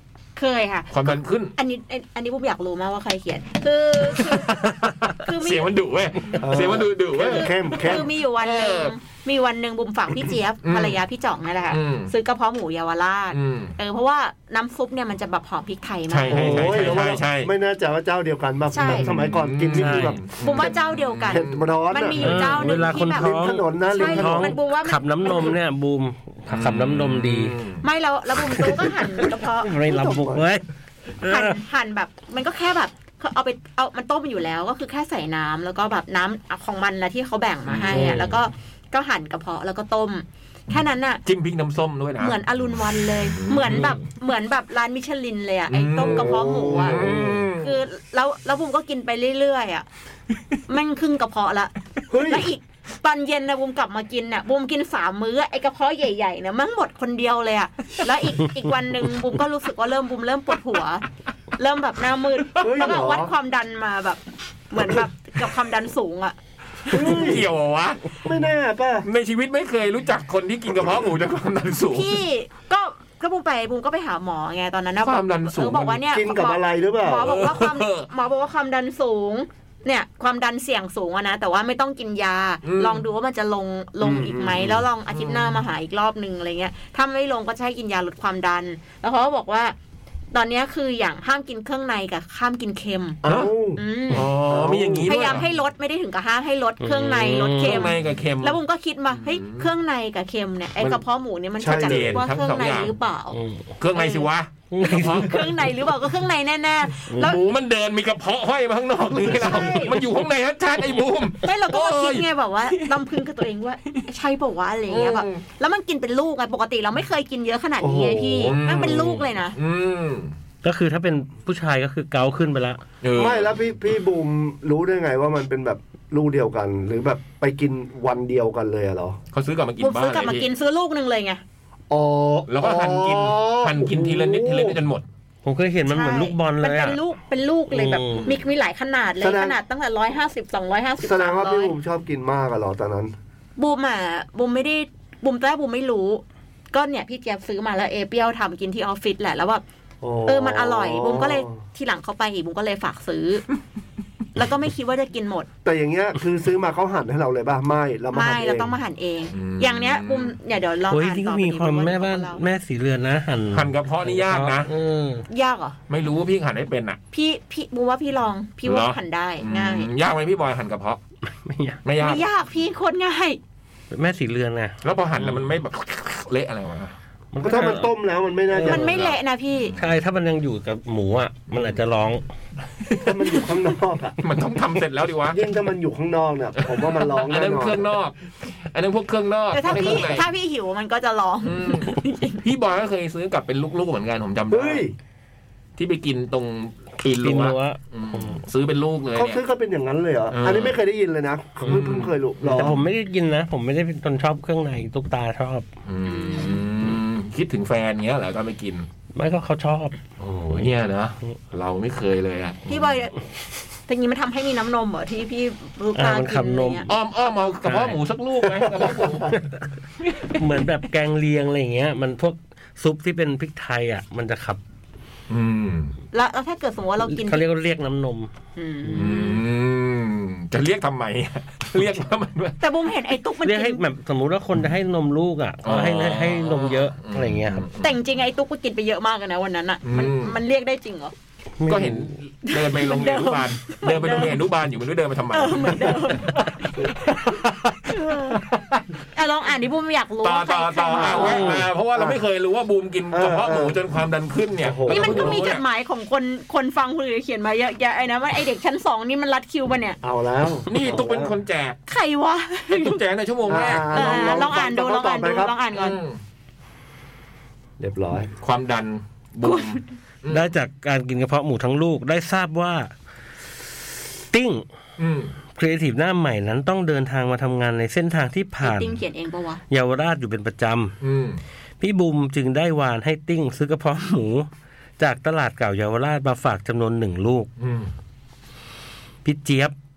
เคยค่ะ ความดันขึ้น อันนี้ อันนี้ผมอยากรู้มากว่าใครเขียน คือ คือคือมี เสียงมันดุเว้ย เสียงมันดุดุเว้ย เข้มเข้ม คือมีอยู่วันหนึ่ง มีวันหนึ่งบุมฝากพี่เจี๊ยบ อืม ภรรยาพี่จ่องนั่นแหละค่ะ อืม ซื้อกระเพาะหมูเยาวราช อืม เออ เพราะว่าน้ำซุปเนี่ยมันจะแบบหอมพริกไทยมา ใช่ ก ใช่ใช่ โอ้ย ใช่ใช่ ไม่แน่ใจว่าเจ้าเดียวกันบ้าง ใช่ สมัยก่อนกินนี่คือแบบ ผมว่าเจ้าเดียวกัน เผ็ดร้อน มัน อะ มีอยู่เจ้าหนึ่ง เวลา ที่แบบ ค ริม ท้อง ถนนนะ ใช่ ริมถน ท้อง น มันบูมว่ามัน ขับน้ำนมเนี่ยบูมขับน้ำนมดี ไม่แล้วแล้วบุมตู้ก็หั่นกระเพาะ ไม่รับบุกเว้ย หั่นหั่นแบบมันก็แค่แบบเขาเอาไปเอามันต้มอยู่แล้วก็คือแค่ใส่น้ำแล้วก็แบบน้ำของมันนะที่เขาแบ่งมาให้อะแล้วก็ก็หั่นกระเพาะแล้วก็ต้ม แค่นั้นน่ะ จิ้มพริกน้ำส้มด้วยนะ เหมือนอรุณวันเลย เหมือนแบบเหมือนแบบร้านมิชลินเลยอะไอ้ต้มกระเพาะหมูอะ อืม คือแล้วแล้วบุมก็กินไปเรื่อยๆอะแม่งครึ่งกระเพาะละ เฮ้ย แล้วอีกตอนเย็นนะบุมกลับมากินน่ะบุมกินสามมื้อไอ้กระเพาะใหญ่ๆเนี่ยแมั่งหมดคนเดียวเลยอะแล้วอีกอีกวันหนึ่งบุมก็รู้สึกว่าเริ่มบุมเริ่มปวดหัว เริ่มแบบหน้ามืด เฮ้ย แล้วก็ เหรอ วัดความดันมาแบบ เหมือนแบบกับความดันสูงอะ เฮ้ย เกี่ยวเหรอวะ ไม่แน่ป่ะ ในชีวิตไม่เคยรู้จักคนที่กินกระเพาะหมูจากความดันสูง พี่ก็ก็บุมไปบุมก็ไปหาหมอไงตอนนั้นนะ ความดันสูง เออบอกว่าเนี่ย กินกับอะไรหรือเปล่า หมอบอกว่าความ เออ หมอบอกว่าความดันสูง เนี่ยความดันเสี่ยงสูงอะนะ แต่ว่าไม่ต้องกินยา อืม ลองดูว่ามันจะลงลงอีกไหม อืม แล้วลองอาทิตย์หน้ามาหาอีกรอบนึงอะไรเงี้ยถ้าไม่ลงก็จะให้กินยาลดความดัน แล้วเขาก็บอกว่า ตอนเนี้ยคืออย่างห้ามกินเครื่องในกับห้ามกินเค็ม เอ้า อืม อ๋อมีอย่างนี้ พ ด้วย ยายามให้ เล ดไม่ได้ถึงกับห้ามให้ลดเครื่องในลด ครื่ เค็ อง ม ในกับเค็ม แล้วผมก็คิดมาเฮ้ยเครื่องในกับเค็มเนี่ยไอ้ มัน กระเพาะหมูเนี่ยมัน ใช่ จะจัด เลย ว่า ทั้ง เครื่อ ส ง อง ใน อย่าง หรือเปล่า อืม เครื่องในสิวะกระเพาะ เครื่องในหรือเปล่าก็เครื่องในแน่ๆแล้ว หมูมันเดินมีกระเพาะห้อยมาข้างนอกนี่เรา ใช่ มันอยู่ข้างในชัดๆไอ้บูม ไม่เราก็มา โอ้ย คิดไงแบบว่าลำพึงกับตัวเองว่าใช่บอกว่าวะอะไรอย่างเงี้ยแบบ อืม แล้วมันกินเป็นลูกไงปกติเราไม่เคยกินเยอะขนาดนี้ไงพี่แมันเป็นลูกเลยนะ อืม ก็คือถ้าเป็นผู้ชายก็คือเกาขึ้นไปแล้ว เออ ไม่แล้วพี่พี่บูมรู้ได้ไงว่ามันเป็นแบบรูเดียวกัน หรือแบบไปกินวันเดียวกันเลยอะเหรอ เขาซื้อกลับมากิน บุม บ้าน ซื้อกลับมากินซื้อลูกหนึ่งเลยไง อ๋อ แล้วก็หั่นกิน อ๋อ หั่นกินทีละนิดทีละนิดจนหมด ผมเคยเห็นมันเหมือน ใช่ ลูกบอลเล มัน ย เป็ อะ นลูกเป็นลูกเลยแบบ อืม มีมีหลายขนาดเลยขนาดตั้งแต่ร้อยห้าสิบสองร้อยห้าสิบ แสดงว่า ร้ พี่ อย บูมชอบกินมากอะเหรอตอนนั้น บูมอ่ะบูมไม่ได้บูมแรกบูมไม่รู้ ก็เนี่ยพี่เจี๊ยบซื้อมาแล้วเอเปียวทำกินที่ออฟฟิศแหละแล้วแบบเออมันอร่อยบูมก็เลยทีหลังเขาไปอีกบูมก็เลยฝากซื้อ แล้วก็ไม่คิดว่าจะกินหมด แต่อย่างเงี้ยคือซื้อมาเขาหั่นให้เราเลยป่ะไม่เรามา ไม่ หั่นเอ เรา ง ต้องมาหั่นเอง อืม อย่างเนี้ยปุ่มเนี่ยเดี๋ยวลอง โอ้ย อ่าน ที่ ต่ ก็ อ มี ไป ความแม่บ้าน เร แม่สีเรือนนะ หั่น หั่นกระเพาะนี่ยากนะ เออ ยากเหรอ ไม่รู้ว่าพี่หั่นได้เป็นอ่ะ พี่พี่บูว่าพี่ลองพี่ว่า เหรอ หั่นได้ง่าย อืมยากไหมพี่บอยหั่นกระเพาะ ไม่อยาก ไม่ยาก ไม่ยากพี่โคตรง่าย แม่สีเรือนน่ะ แล้วพอหั่นแล้วมันไม่แบบ เละอะไรวะ ก็ถ้ามันต้มแล้วมันไม่น่าจะ มันไม่เละนะพี่ ใช่ถ้ามันยังอยู่กับหมูอ่ะ มันอาจจะร้อง ถ้ามันอยู่ข้างนอกอะ มันต้องทำเสร็จแล้วดิวะ ยิ่งถ้ามันอยู่ข้างนอกเนี่ยผมว่ามันร้อง อัน แน่ นั้น นอ เคนรื่องนอก อันนั้นพวกเครื่องนอก แต่ถ้า ไม่ได้ พี่ เครื่องใน ถ้าพี่หิวมันก็จะร้อง อืมพี่บอยก็เคยซื้อกลับเป็นลูกๆเหมือนกันผมจำได้ เฮ้ย ที่ไปกินตรงปีน ปีน รั้ว รั้ว อืมซื้อเป็นลูกเลย เขา เนี่ย ซื้อก็เป็นอย่างนั้นเลยเหรอ เอออั อันนี้ไม่เคยได้ยินเลยนะเพิ่ง อืม เพิ่งเคยรู้เหรอ แต่ผมไม่ได้กินนะ ผมไม่ได้เป็นคนชอบเครื่องในตุ๊กตาชอบ อืมคิดถึงแฟนเงี้ยเหรอก็ไปกิน ไม่ก็เขาชอบ โอ้โหเนี่ยนะเราไม่เคยเลยอะ พี่บอยแต่งี้มันทำให้มีน้ำนมเหรอที่พี่ลูกตา อ่ามัน กินอะ ทำน ไร ม เงี้ย อ้อมอ้อมเอากระเพาะหมูสักลูกไหมกระเพาะหมู เหมือนแบบแกงเลียงอะไรอย่างเงี้ย มันพวกซุปที่เป็นพริกไทยอ่ะ มันจะขับ อืม แล้วแล้วถ้าเกิดสมมติว่าเรากิน เขาเรียกว่าเรียกน้ำนม อืม อืมจะเรียกทำไม เรียกว่ามันว่า แต่บูมเห็นไอ้ตุ๊กมัน เรียกให้ กิน แบบสมมุติว่าคนจะให้นมลูกอ่ะ อ๋อ ก็ให้ให้ให้นมเยอะอะไรอย่างเงี้ยครับ แต่จริงๆไอ้ตุ๊กก็กินไปเยอะมากเลยนะวันนั้นอ่ะมัน อืม มันเรียกได้จริงเหรอ ก็เห็นเดินไปโรงเรียนอนุบา ลเดินไปโรงเรียนอนุบาลอยู่ไม่รู้เดินมาทำไม เออเหมือนเดิม อ่ะลองอ่านดิบูมอยากรู้ ต่อ ว่าใคร ต่อ ใคร ต่อ มา เอาแวะมาเพราะว่าเราไม่เคยรู้ว่าบูมกินกระเพาะหมูจนความดันขึ้นเนี่ย นี่มันก็มีจ เพิ่ ด งรู้ หมายของคนคนฟังคนอื่นเขียนมาเยอะแยะไอ้นะว่าไอเด็กชั้นสองนี่มันรัดคิวปะเนี่ย เอาแล้ว เนี่ยนี่ตุ๊กเป็นคนแจก ใครวะ ตุ๊กแจกในชั่วโมงแร อ่าก เออล ล อ อง ง อ่านดูลอง ฟั อ่าน ต่ไป ดู ครับ ลองอ่านก่อน อืม เรียบร้อย ความดันบูม ได้จากการกินกระเพาะหมูทั้งลูกได้ทราบว่า ติ้ง อืม ครีเอทีฟหน้าใหม่นั้นต้องเดินทางมาทำงานในเส้นทางที่ผ่าน ติ้งเขียนเองปะวะ เยาวราชอยู่เป็นประจ อืม ำพี่บุมจึงได้วานให้ติ้งซื้อกระเพาะหมู จากตลาดเก่าเยาวราชมาฝากจำนวนหนึ่งลูก อืม พี่เจี๊ยบ